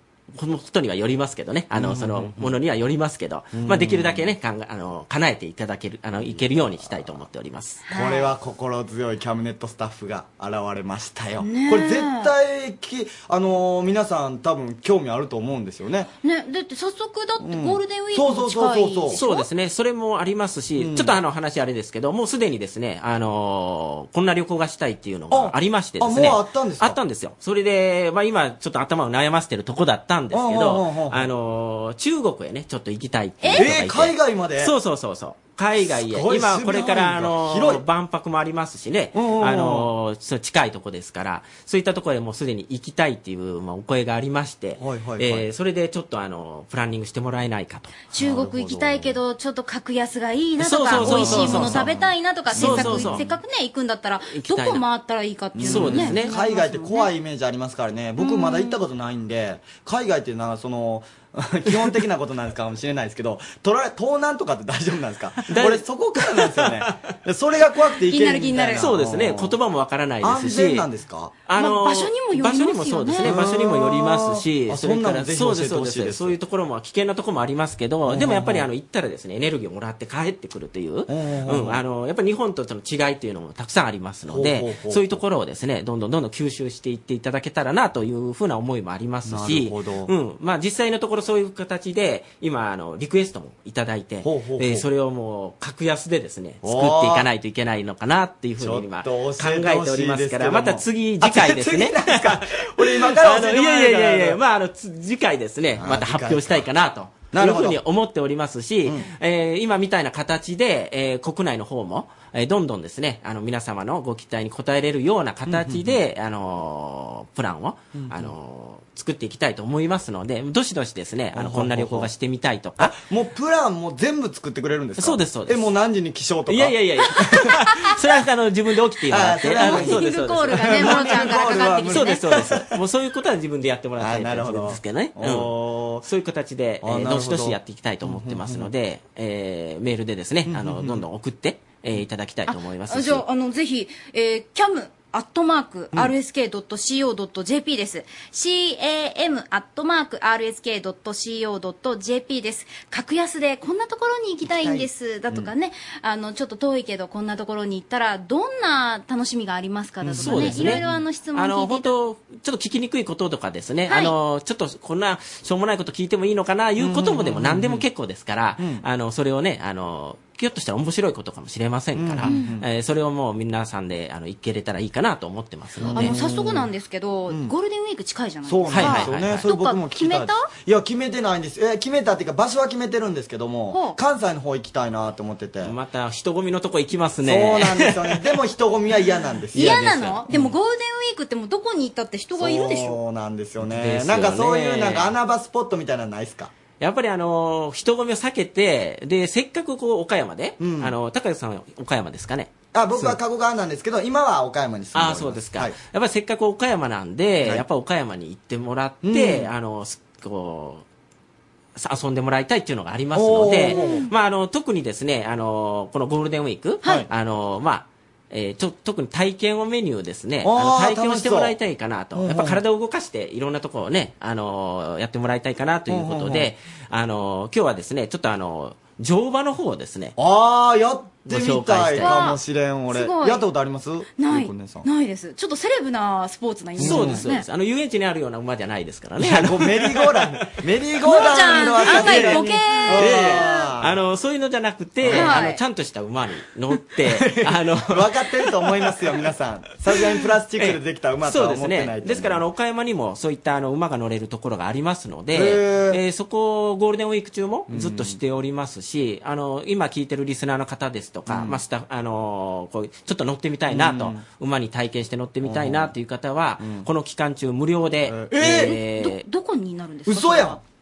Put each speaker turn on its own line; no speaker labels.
このことにはよりますけどね、あの、そのものにはよりますけど、まあ、できるだけね、かんがあの、叶えていただける、あの、いけるようにしたいと思っております。
これは心強いキャムネットスタッフが現れましたよ、
ねえ
これ絶対き、あのー皆さん多分興味あると思うんですよね
ねだって早速だって
ん
ゴールデンウィークも近い
そうそうそう
そうですね、それもありますし、
うん
ちょっとあの、話あれですけど、もうすでにですね、あのーこんな旅行がしたいっていうの
あ
がありましてですね。
あもうあったんですか
あったんですよ。それで、まあ、今、ちょっと頭を悩ませてるとこだったんですけ
うんうんうんう
ど、
ん
あのー中国へね、ちょっと行きたいっていう人がいて
えー海外まで
そうそうそうそう。海外
す
へ。
ごい
今、
渋谷
これから、
な
あ
んだ広い
の、万博もありますしね、あ
うんうんうん
の、そう近いとこですから、そういったところへもうすでに行きたいっていう、まあ、お声がありまして、
はいはいはい
えーそれでちょっと、あの、プランニングしてもらえないかと。
中国行きたいけどちょっと格安がいいなとか
そうそう
美
そ
味
うそう
しいもの食べたいなとかせっ
そう
か
そうそう
くせっかくね行くんだったら
行き
ど
たいな
こ回ったらいいかっていうのも
そうですね
ね
海外って怖い
ね
イメージありますからね僕まだ行ったことないんで海外っていうのはその 基本的なことなんかもしれないですけど取られ盗難とかって大丈夫なんですか
大
俺そこからなんですよね それが怖くて行け
気にない
るみた
る気にな
な
る
そうですね、
ん
言葉もわからないで
安
すし。
全なんですか
まあ場所にもよりますよね
場所にもそうですね、場所にもよります
あー
し、それ
そ
か
んなの
ら、
ぜひ教
そう
えて
です、そう
ほ
で
しいです
す、そういうところも危険なところもありますけど、でもやっぱりあの行ったらですね、エネルギーをもらって帰ってくるという、
んうん
うん、あのやっぱり日本とその違いというのもたくさんありますの
ほうほう
で
ほ、う
そういうところをですね、どんどんどんどん吸収していっていただけたらなというふうな思いもあります
なる
し、
ほど
うん、まあ実際のところそういう形で、今あのリクエストもいただいて、え
ほうほうほう
ーそれをもう格安でですね、作っていかないといけないのかなっていうふうに今
ちょ
考
っと教えて
え
ほし
てお
いですけども
りますから、また次次回ですね
あ。次なんですか俺今から
あ
教え
のい
てもら
や
える
いや
か
い
ら
やいや、まあ、あの、つ次回ですね、
あー
また発表したいかなとというふう
な
に
る
思っておりますし、えー今みたいな形で、えー国内の方も、えーどんどんですね、あの、皆様のご期待に応えれるような形で、あのープランを、あのー作っていきたいと思いますので、どしどしですね、あの、こんな旅行がしてみたいとか、
もうプランも全部作ってくれるんですか
そうですそうです
え、もう何時に起床とか。
いやい やいやいや。それは、あの、自分で起きてもらって。
あ
あ
そ
の
れは
そう
モーニ
で
ン
すそ
グ
う
コー
で
ルがね、もろちゃんからかかってき
す。
て、ね。
そうです、そう です。もうそういうことは自分でやってもら
あ
っ
ー
て
なるほど
ですけどね。うん
おー
そういう形で、え
あー
ー
なるほ
ど
ど
しどしやっていきたいと思ってますので、えーメールでですね、あの、どんどん送って、えーいただきたいと思います
あ
し
じゃ。あ、あの、ぜひ、えー、キャム。アットマーク、rsk.co.jp です。cam、アットマーク、rsk.co.jp です。格安で、こんなところに行きたいんです。だとかね、あの、ちょっと遠いけど、こんなところに行ったら、どんな楽しみがありますかだとか
そう
ね、
です
い
ね
ろいろあの、質問
あの、
聞いて
本
い
当ちょっと聞きにくいこととかですね、
はい
あの、ちょっとこんな、しょうもないこと聞いてもいいのかな、いうこともでも何でも結構ですから、あの、それをね、あの、ひょっとしたら面白いことかもしれませんから、えーそれをもう皆さんで、あの、いけれたらいいかなと思ってますの
たあ
で
の、、早速なんですけど、ゴールデンウィーク近いじゃない
そう
ですか。
なんですよね、
はいはいはい
それ僕も聞きたいです
どっか
いや決めてないんですえ決めたっていうか場所は決めてるんですけど
ほ
も
う
関西の方行きたいなと思ってて、
また人混みのとこ行きます
そう
ね。
なんですよねでも人混みは嫌なんですよ
嫌なのでもゴールデンウィークってもうどこに行ったって人がいるでしょ
そうなんですよね
ですよ
なん
ね
かそういうなんか穴場スポットみたいなのないですか
やっぱりあの、人混みを避けて、で、せっかくこう、岡山で、
うん
あの、高橋さんは岡山ですかね。
あ僕は加古川なんですけど今は岡山に住んでおり
あ
ま
あ
す
そうですか、
はい
やっぱりせっかく岡山なんで、
はい
やっぱ岡山に行ってもらって、
うん
あのすこうさ遊んでもらいたいっていうのがありますので
おー、
まあ、あの特にですねあのこのゴールデンウィーク、
はい
あのまあえーちょ特に体験をメニューですね、あ
あー
の体験をしてもらいたいかな
楽
と、
しそう
やっぱ体を動かして、いろんなところをね、あのやってもらいたいかなということで、あの今日はですね、ちょっとあの乗馬の方をですね、
ああやってみ
ご紹
た
介
い
して
かもしれん俺
すごい
やったことあります
な
ゆう
い
こ姉さん
ないですちょっとセレブなスポーツなイメージ
そうです、そう
ね
です、あの遊園地にあるような馬じゃないですから
い
ね。
やこうメリーゴーランドメリーゴー
ももち
ランドは
ゃん案
さすが
外
に
ボケー
で
あー
あの、そういうのじゃなくて、
はい
あの、ちゃんとした馬に乗 って、あの、
分かってると思いますよ、皆さん。さすがにプラスチックでできた馬とは
そう
思
で
って
す
ないと思
ね。ですから、あの、、岡山にもそういったあの馬が乗れるところがありますので、
へー
えーそこをゴールデンウィーク中もずっとしておりますし、あの、今聞いてるリスナーの方ですとか、まあ、スタッフ、あのーこう、ちょっと乗ってみたいなと、馬に体験して乗ってみたいなという方は、この期間中無料で、
えー
えー
どどこになるんですか
嘘やん